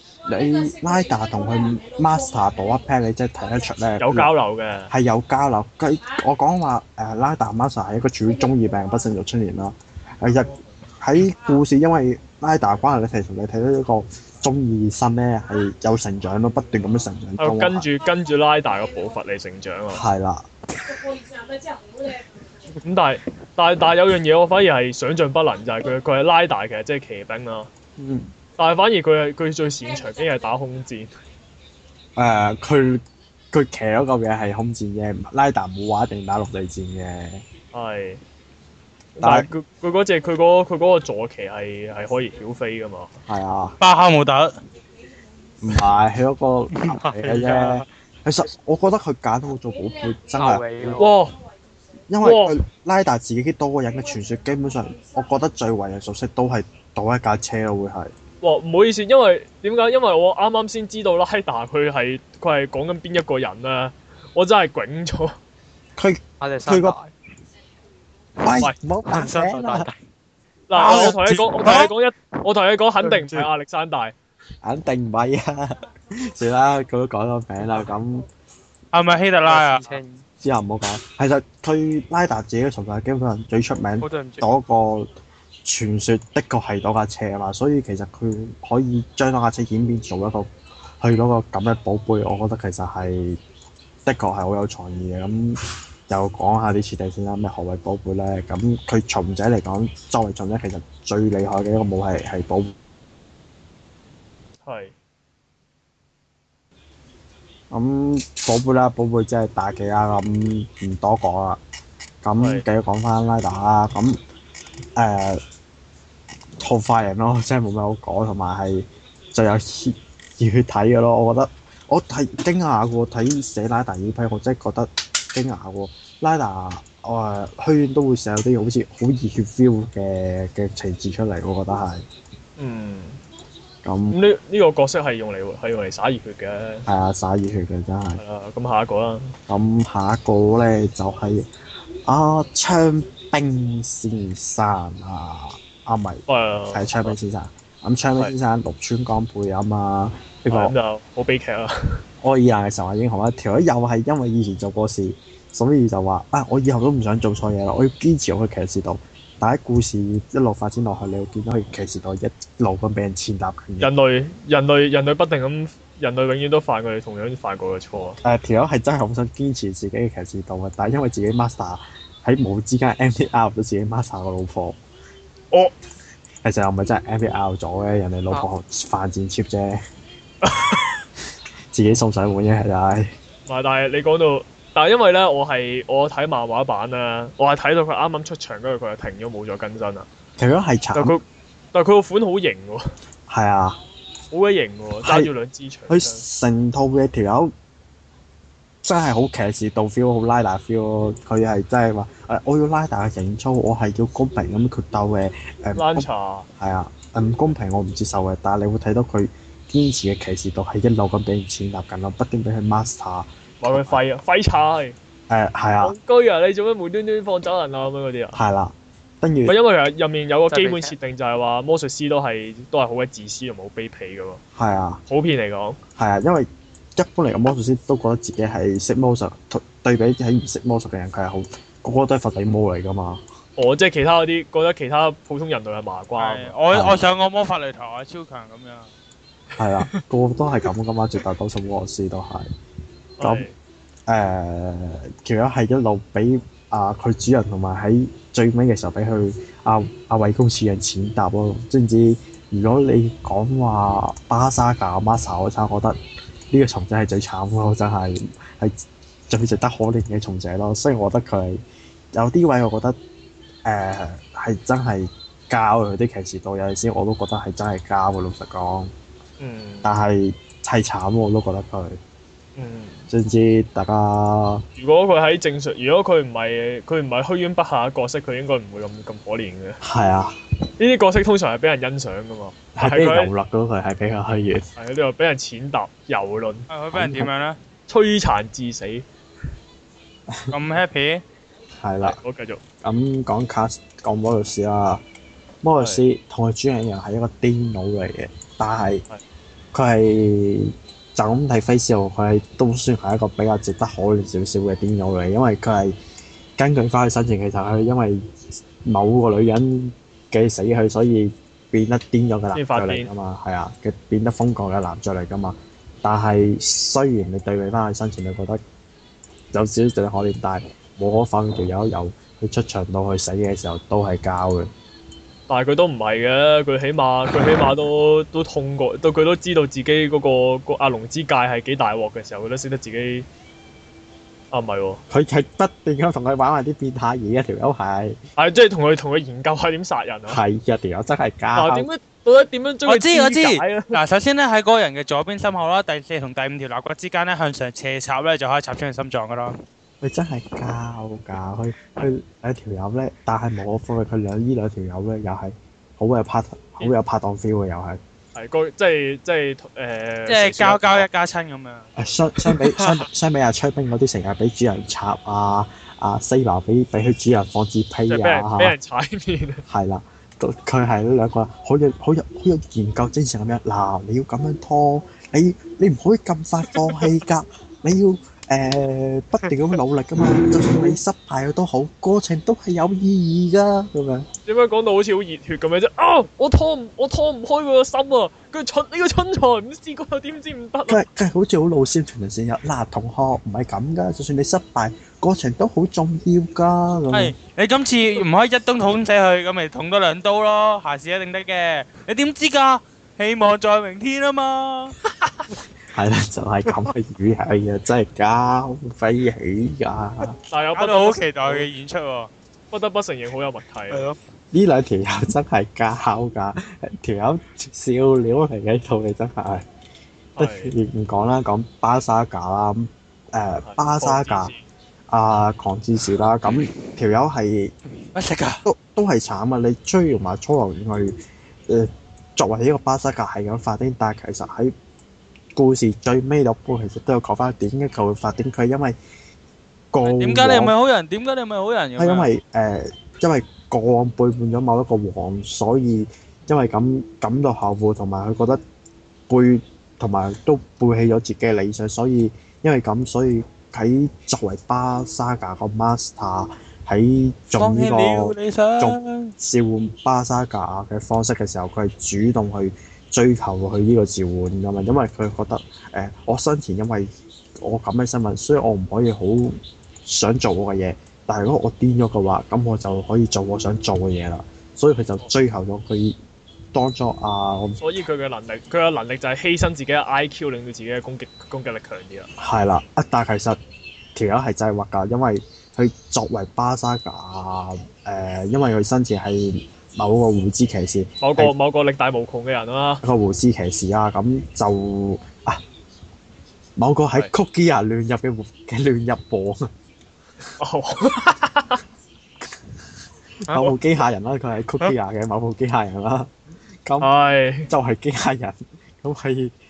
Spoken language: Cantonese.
你拉達同佢 master 嗰一 pair，你真係睇得出咧。有交流嘅，係有交流。佢我講話誒拉達 master 係一個處於中二病不勝就出現啦。誒日喺故事因為拉達關係咧，其實你睇到一個中二生咧係有成長咯，不斷咁樣成長喺度中。啊跟住跟住拉大個步伐嚟成長啊！係啦，咁但係但係但係有樣嘢我反而係想像不能，就係佢佢係拉大其實即係騎兵啦，嗯但係反而佢係佢最擅長嘅係打空戰，誒佢佢騎嗰嚿嘢係空戰嘅，拉達冇話一定打陸地戰嘅。係。但但係係佢佢嗰隻佢嗰佢嗰個坐騎係係可以曉飛噶嘛？係啊。巴哈姆特，係唔係，佢嗰個男嚟嘅啊啫。其實我覺得佢揀好做寶貝真後係，尾咯，哇！因為佢拉達自己多個人嘅傳說，基本上我覺得最為人熟悉都係倒一架車咯，會係。哇，唔好意思，因為點解？因為我啱啱先知道拉大佢係佢係講緊邊一個人咧，我真係囧咗。佢阿隻山佢個大喂，唔好扮阿隻聲山大啦，大，啊嗱，我同你講，我同你講一，我同你講肯定唔係對唔住亞歷山大。肯定唔係啊！ 算啦，佢都改咗名啦，咁係咪希特拉啊？青，之後唔好講。其實佢拉達自己嘅存在，基本上最出名好對唔住，嗰個傳說的確係嗰架車啊嘛，所以其實佢可以將嗰架車演變做一個去嗰個咁嘅寶貝，我覺得其實係的確係好有創意嘅。咁又講下啲設定先啦，咩何謂寶貝咧？咁佢蟲仔嚟講，作為蟲仔其實最厲害嘅一個武器係寶係咁寶貝啦，寶貝即係打幾啊，咁唔多講啦。咁係繼續講翻拉打啦，咁誒好快人咯，真係冇咩好講，同埋係最有熱熱血睇嘅咯。我覺得我係驚訝嘅喎，睇寫拉打呢批，我真係覺得驚訝喎。拉打誒、呃、虛遠都會寫有啲好似好熱血 feel 嘅嘅情節出嚟，我覺得係嗯。咁咁呢呢個角色係用嚟係用嚟灑熱血嘅，係啊，灑熱血嘅真係。係啦。咁下一個啦，咁下一個咧就係、啊槍兵先生啊，啊唔係誒係槍兵先生。咁槍兵先生綠川光配啊嘛，呢個咁就好悲劇啊啦。愛爾蘭嘅神話英雄啦，條友又係因為以前做過事，所以就話啊我以後都唔想做錯嘢啦，我要堅持我嘅騎士道。但喺故事一路發展落去，你會見到佢騎士道一路咁俾人踐踏權益。人類人類人類不定咁，人類永遠都犯佢哋同樣犯過嘅錯。誒條友係真係好想堅持自己嘅騎士道嘅，但係因為自己 master 喺冇之間 M P R 咗自己 master 個老婆。哦，其實又唔係真係 M P R 咗嘅，人哋老婆犯賤 cheap 啫， 自己送上門啫，其實係唔係，但係你講到，但係因為咧，我係我睇漫畫版咧，我係睇到佢啱啱出場嗰陣，佢係停咗冇咗更新啦。其實係慘，但係佢但係佢個款好型喎，好係啊，鬼型喎，揸住兩支長槍。佢成套嘅條友真係好騎士道 feel，好拉大 feel 咯佢係真係話誒，我要拉大嘅型操，我係要公平咁決鬥嘅誒，唔 Lancha 係啊，唔公平我唔接受嘅，但係你會睇到佢堅持嘅騎士道係一路咁俾人踐踏緊咯，不斷俾佢 master 話佢廢啊，廢柴。誒係啊戇居啊！你做咩無端端放走人啊？咁樣嗰啲啊？係啦，跟住唔係因為入面有個基本設定就係話魔術師都係都係好鬼自私同埋好卑鄙噶喎，係啊。普遍嚟講係啊，因為一般嚟講，魔術師都覺得自己係識魔術，同對比喺唔識魔術嘅人，佢係好個個都係佛地魔嚟噶嘛。，我即係其他嗰啲覺得其他普通人類係麻瓜，啊啊係我我上過魔法擂台，我超強咁樣。係啦，個個都係咁噶嘛，絕大多數魔術師都係。咁係誒，呃其實係一路俾啊佢主人同埋喺最尾嘅時候俾佢啊啊衛公主人踐踏咯。知唔知？如果你講話巴沙格阿瑪莎嗰餐，我覺得呢個蟲仔係最慘咯，真係呃係最值得可憐嘅蟲仔咯。雖然我覺得佢係有啲位，我覺得誒呃係、真係交佢啲騎士道，有陣時我都覺得係真係交嘅。老實講，嗯但係係慘喎我都覺得佢。嗯，知唔知大家？如果佢喺正常，如果佢唔係佢唔係虛淵筆下嘅角色，佢應該唔會咁咁可憐嘅。呢係啊，啲角色通常係俾人欣賞噶嘛，但係係俾人佢喺遊樂咯，佢係比較虛遠。係你話俾人踐踏、蹂躪、係佢俾人點樣咧？摧殘致死，咁 happy？係啦。我繼續。咁講卡講魔術師啦，魔術師同佢主人一樣係一個癲佬嚟嘅，但係係佢係就咁睇 face 號，佢係都算係一個比較值得可憐少少嘅癲佬嚟，因為佢係根據翻佢生前其實佢因為某個女人嘅死去，所以變得癲咗嘅男先爵發癲嚟㗎嘛，係啊，佢變得瘋狂嘅男爵嚟㗎嘛。但係雖然你對比翻佢生前，你覺得有少少值得可憐，但係無可否認條友由佢出場到佢死嘅時候都係交嘅。但係佢都唔係嘅，佢起碼佢起碼都 都痛過，到佢都知道自己嗰、個個阿龍之界係幾大鑊嘅時候，佢都識得自己啊唔係喎，佢係不斷咁同佢玩埋啲變態嘢，一條友係係即係同佢同佢研究下點殺人啊！係一條友真係嗱交點。解到底點樣將我佢知肢我知解咧？嗱，首先咧喺嗰個人嘅左邊心口啦，第四同第五條肋骨之間咧向上斜插咧，就可以插穿佢心臟噶咯。佢真係交㗎，佢佢兩條友咧，但係無可否認，佢兩呢兩條友咧又係好有拍好有拍檔 feel 嘅，又係。係個即係即係誒，即係交交一家親咁樣。誒相相 比相相比阿崔兵嗰啲成日俾主人插啊啊西拿俾俾佢主人放置即批係俾人俾啊，人踩面啊！係啦，佢佢係兩個好有好有好有研究精神咁樣。嗱，你要咁樣拖，你你唔可以咁快放棄㗎，你要誒、呃不斷咁努力㗎嘛。就算你失敗咗都好，過程都係有意義㗎咁樣。點解講到好似好熱血咁樣啫？啊！我拖唔我拖唔開佢個心啊！佢蠢呢個蠢材唔試過點知唔得啊！佢係佢係好似好老師團人先有。嗱，同學唔係咁㗎，就算你失敗，過程都好重要㗎咁樣係。你今次唔可以一刀捅死佢，咁咪捅多兩刀咯，下次一定得嘅。你點知㗎？希望在明天啊嘛。係啦，就係咁嘅語氣啊，真係交飛起㗎！ 但係我搞不到哎好得期待佢嘅演出喎。不得不承認好有默契啊！呢兩條友真係交㗎，條友笑料嚟嘅呢套你真係。係唔講啦，講巴沙架啦，咁誒係 巴沙架啊，狂戰士啦，咁條友係乜食㗎？都都係慘啊！你追完埋初流去誒，作為一個巴沙架係咁發癲，但係其實喺故事最尾度，其實都有講翻點解佢會發癲，佢係因為過點解你唔往係好人？點解你唔係好人咁樣？係因為誒、呃因為過往背叛咗某一個王，所以因為咁感到後悔，同埋佢覺得背同埋都背棄咗自己嘅理想，所以因為咁，所以喺作為巴沙格個 master 喺做放呢棄了個理想。召喚巴沙格嘅方式嘅時候，佢係主動去追求佢呢個召喚噶嘛，因為佢覺得誒、呃我生前因為我咁嘅身份，所以我唔可以好想做我嘅嘢。但係如果我癲咗嘅話，咁我就可以做我想做嘅嘢啦。所以佢就追求咗佢當初啊，我所以佢嘅能力，佢嘅能力就係犧牲自己嘅 IQ，令到自己嘅攻擊攻擊力強啲啦。係啦。啊，但係其實條友係制惑㗎，因為佢作為巴沙格誒、呃因為佢生前係某個胡之騎士。某個係某個力大無窮嘅人啊 啦，一個胡斯騎士啊，咁就啊某個喺係 Cookie 啊亂入嘅胡嘅亂入榜啊，哦啊某部機械人啦，佢係 Cookie 啊嘅某部機械人啦，咁係就係機械人，咁係